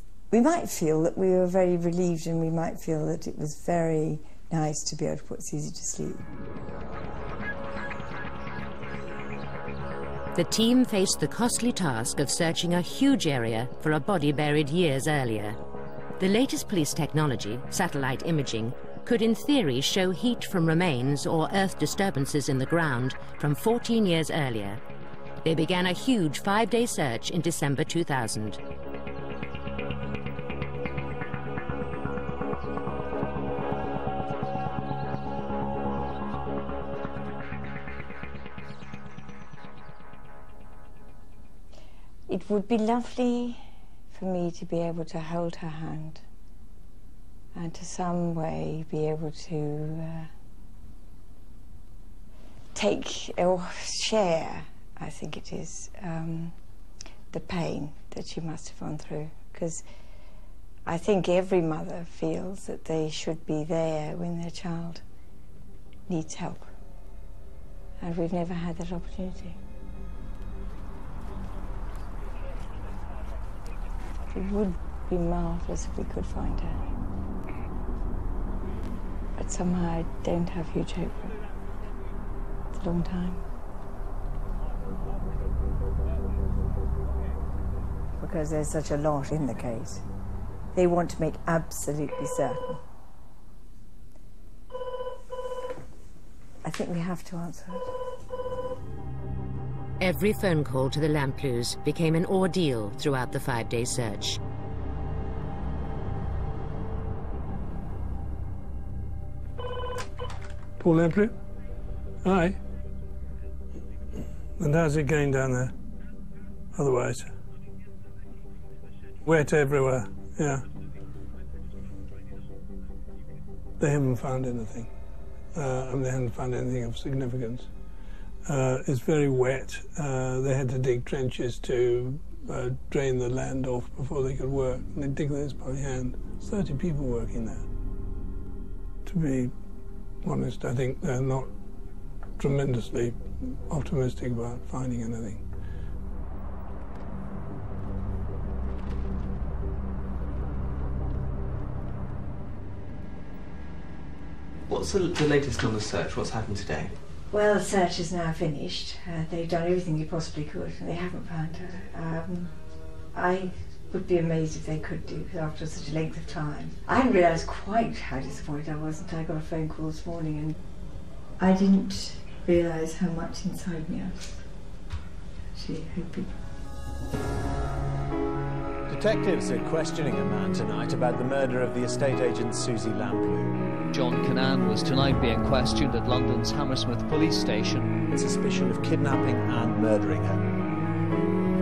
we might feel that we were very relieved and we might feel that it was very nice to be able to put Suzy to sleep. The team faced the costly task of searching a huge area for a body buried years earlier. The latest police technology, satellite imaging, could in theory show heat from remains or earth disturbances in the ground from 14 years earlier. They began a huge five-day search in December 2000. It would be lovely for me to be able to hold her hand and to some way be able to uh, take or share, I think it is, um, the pain that she must have gone through. Because I think every mother feels that they should be there when their child needs help. And we've never had that opportunity. It would be marvellous if we could find her. But somehow I don't have huge hope for it. It's a long time. Because there's such a lot in the case. They want to make absolutely certain. I think we have to answer it. Every phone call to the Lamplughs became an ordeal throughout the five-day search. Paul Lamplugh? Hi. And how's it going down there? Otherwise? Wet everywhere, yeah. They haven't found anything. Uh, and they haven't found anything of significance. Uh, it's very wet. Uh, they had to dig trenches to uh, drain the land off before they could work. And they dig this by hand. 30 people working there. To be honest, I think they're not tremendously optimistic about finding anything. What's the, the latest on the search? What's happened today? Well, the search is now finished. Uh, they've done everything they possibly could, and they haven't found her. Um, I would be amazed if they could do after such a length of time. I hadn't realised quite how disappointed I was until I got a phone call this morning, and I didn't realise how much inside me I was actually hoping. Detectives are questioning a man tonight about the murder of the estate agent Susie Lamplugh. John Cannan was tonight being questioned at London's Hammersmith police station. On suspicion of kidnapping and murdering her.